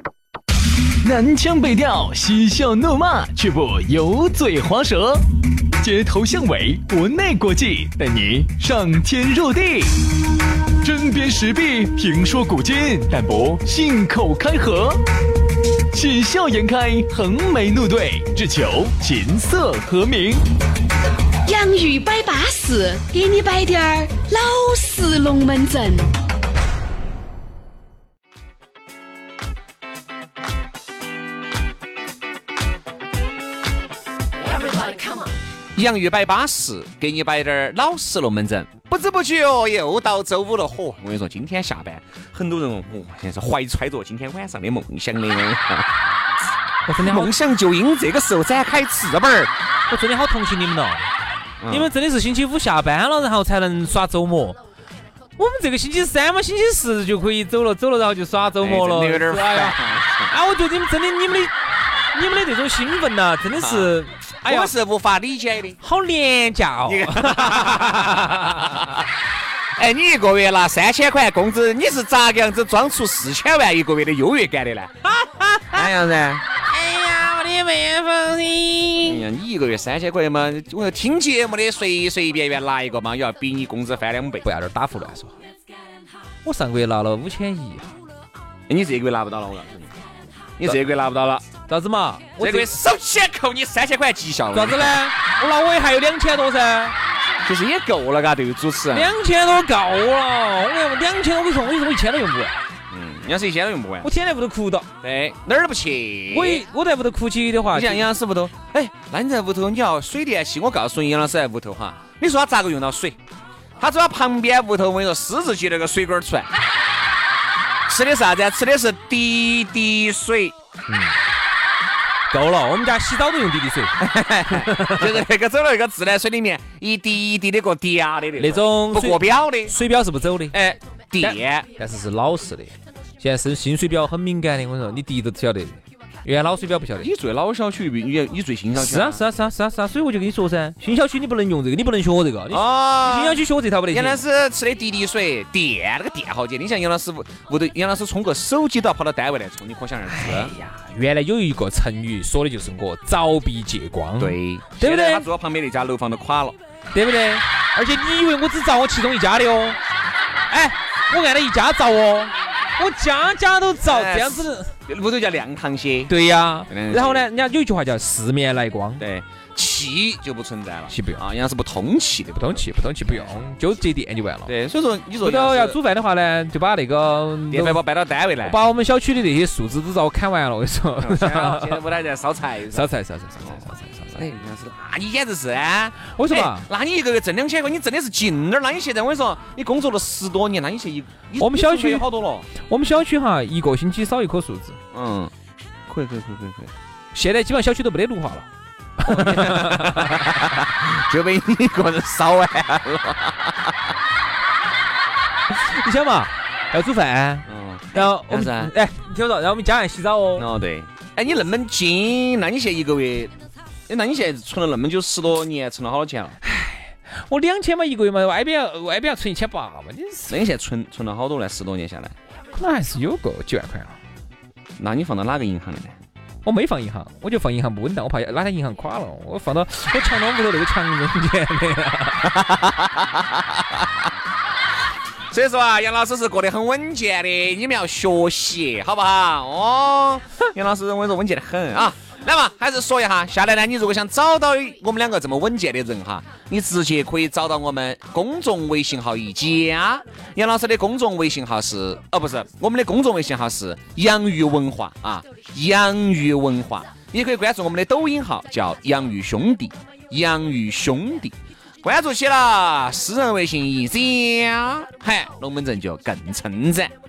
南腔北调，嬉笑怒骂，却不油嘴滑舌；街头巷尾，国内国际，带你上天入地。针砭时弊，评说古今，但不信口开河。喜笑颜开，横眉怒对，只求琴瑟和鸣。洋芋摆巴士，给你摆点儿老式龙门阵。洋芋摆巴适，给你摆点儿老实龙门阵。不知不觉哦，又到周五了。嚯，我跟你说，今天下班，很多人哦，现在是怀揣着今天晚上的梦想的。 我真的好梦，想就应这个时候展开翅膀儿。我真的好同情你们了。嗯你们真的是星期五下班了，然后才能耍周末。我们这个星期三嘛，星期四就可以走了，走了然后就耍周末了。哎真的有点儿是哎呀烦。啊，我觉得你们真的，你们的，你们的这种兴奋呐、真的是，哎呀啊我，是无法理解的。好廉价哦。 哎，你一个月拿三千块工资，你是咋个样子装出四千万一个月的优越感的呢？哎呀噻。哎呀，我的办法哎噻。呀，你一个月三千块嘛，我要听节目的随随便便拿一个嘛，也要比你工资翻两倍。不要这打胡乱说，我上个月拿了五千一，你这个月拿不到了，我告诉你，你这个月拿不到了，咋子嘛？我这个月首先扣你三千块绩效了。咋子呢？？我拿我也还有两千多噻。其实也够了嘎，对于主持人， 两千多够了，我跟你说，两千多，我跟你说，我跟你说，我一千都用不完，嗯，杨是一千都用不完我。天天在屋头哭到，对，哪儿都不去。啊我一我在屋头哭起的话，你像就杨老师屋头，哎，那你在屋头你要水电气，我告诉你，杨老师在屋头哈，你说他咋个用到水？他走到旁边屋头，我跟你说，私自接了个水管出来，吃的啥子啊？吃的是滴滴水， 够了，我们家洗澡都用滴滴水，就是那个走到那个自来水里面一滴一滴的过滴啊的那种不过表的，水表是不走的，哎，电。但是是老实的。现在是新水表很敏感的，我跟你说，你滴都晓得，原来老水表不晓得。你最老小区，你你最新小区是啊是啊是啊是啊是啊，所以我就跟你说噻，哦新小区你不能用这个，你不能学这个，你啊新小区学这套不得杨老行。师吃的滴滴水，电那个电好简，你像杨老师屋屋头，杨老师充个手机都要跑到单位来充，你可想而哎知。呀，原来有一个成语说的就是我凿壁借光，对，对不现对在他住到旁边那家楼房都垮了，对不对？而且你以为我只找我其中一家的哦？哎，我按了一家找哦，我家家都找，哎这样子。屋头叫亮堂些。对呀、嗯然后呢，人家有一句话叫“四面来光对，气就不存在了，气不用啊，杨老师不通气的，”，不通。气，不通气不用，就接电就完了。对，所以说你说不到要杨老师煮饭的话呢，就把那个电饭煲搬到单位来。把我们小区的那些树枝都遭我砍完了，我跟你说。 现在屋头还在烧菜，烧菜，烧菜，烧菜，烧菜，烧哎，菜。杨老师，那你简直是啊！我说嘛哎，那你一个月挣两千块，你挣的是劲儿。那你现在我跟你说，你工作了十多年，那你现在一你我们小区你储备好多了。我们小区哈，一个星期少一棵树枝，嗯，可以可以可以可以可以，现在基本上小区都没得绿化了。就被你一个人烧完 了。你想嘛，要煮饭，嗯，然后我啥子们啊哎，你听我说，然后我们家人洗澡哦。哦对，哎，你那么精，那你现在一个月，哎，那你现在存了那么久，十多年，存了好多钱了？我两千嘛一个月嘛，外边要外边要存一千八嘛，你是那你现在存存了好多呢？十多年下来，可能还是有个几万块啊。那你放到哪个银行的呢？我没放银行，我就放银行不稳当，我怕哪天银行垮了，我放到我墙头屋头那个墙中间的。所以说啊，杨老师是过得很稳健的，你们要学习，好不好？哦，杨老师，我跟你说，稳健的很啊。来嘛，还是说一下，下来呢，你如果想找到我们两个这么稳健的人哈，你直接可以找到我们公众微信号一加。杨老师的公众微信号是，哦，不是，我们的公众微信号是洋芋文化啊，洋芋文化。也可以关注我们的抖音号，叫洋芋兄弟，洋芋兄弟。关注起了，私人微信一加，嘿，龙门阵就更称赞。。